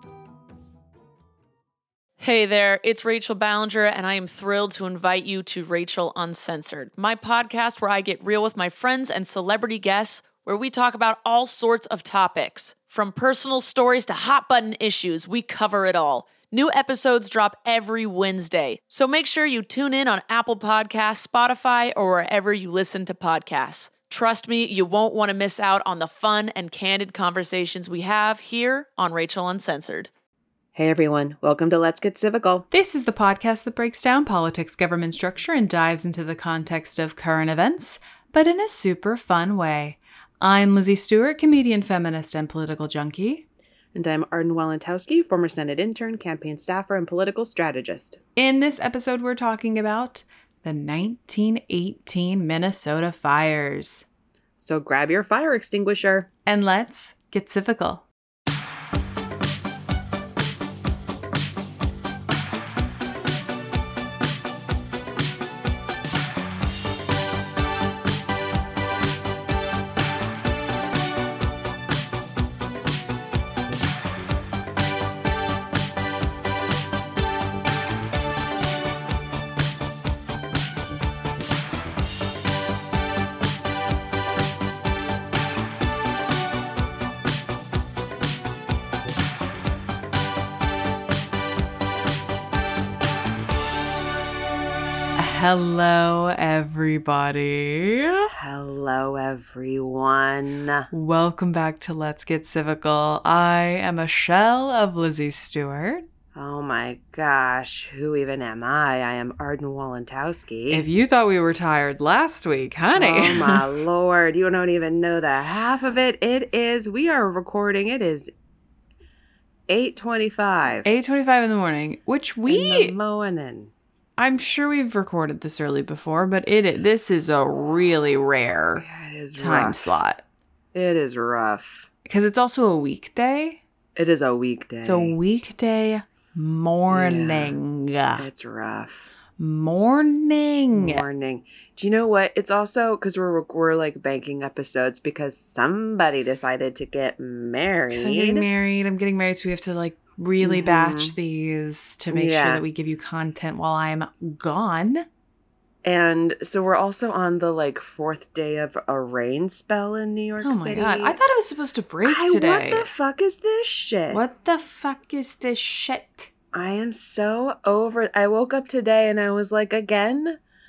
Hey there, it's Rachel Ballinger, and I am thrilled to invite you to Rachel Uncensored, my podcast where I get real with my friends and celebrity guests, where we talk about all sorts of topics. From personal stories to hot button issues, we cover it all. New episodes drop every Wednesday, so make sure you tune in on Apple Podcasts, Spotify, or wherever you listen to podcasts. Trust me, you won't want to miss out on the fun and candid conversations we have here on Rachel Uncensored. Hey everyone, welcome to Let's Get Civical. This is the podcast that breaks down politics, government structure, and dives into the context of current events, but in a super fun way. I'm Lizzie Stewart, comedian, feminist, and political junkie. And I'm Arden Walentowski, former Senate intern, campaign staffer, and political strategist. In this episode, we're talking about the 1918 Minnesota fires. So grab your fire extinguisher. And let's get civical. Hello, everybody. Hello everyone. Welcome back to Let's Get Civical. I am a shell of Lizzie Stewart. Oh my gosh, who even am I? I am Arden Walentowski. If you thought we were tired last week, honey. Oh my lord, you don't even know the half of it. It is we are recording. It is 8:25 8:25 in the morning, which in we the morning. I'm sure we've recorded this early before, but it this is a really rare Yeah, It is time rough. slot It is rough. cuz it's also a weekday. It is a weekday. It's a weekday morning. It's rough. Morning. morning. Do you know what? It's also because we're we're like banking episodes because somebody decided to get married. 'Cause I'm getting married. I'm getting married, so we have to like really Mhm. batch these to make Yeah. sure that we give you content while I'm gone. and so we're also on the like fourth day of a rain spell in New York Oh my City. god! I thought it was supposed to break I- today. What the fuck is this shit? What the fuck is this shit? I am so over. I woke up today and I was like, again,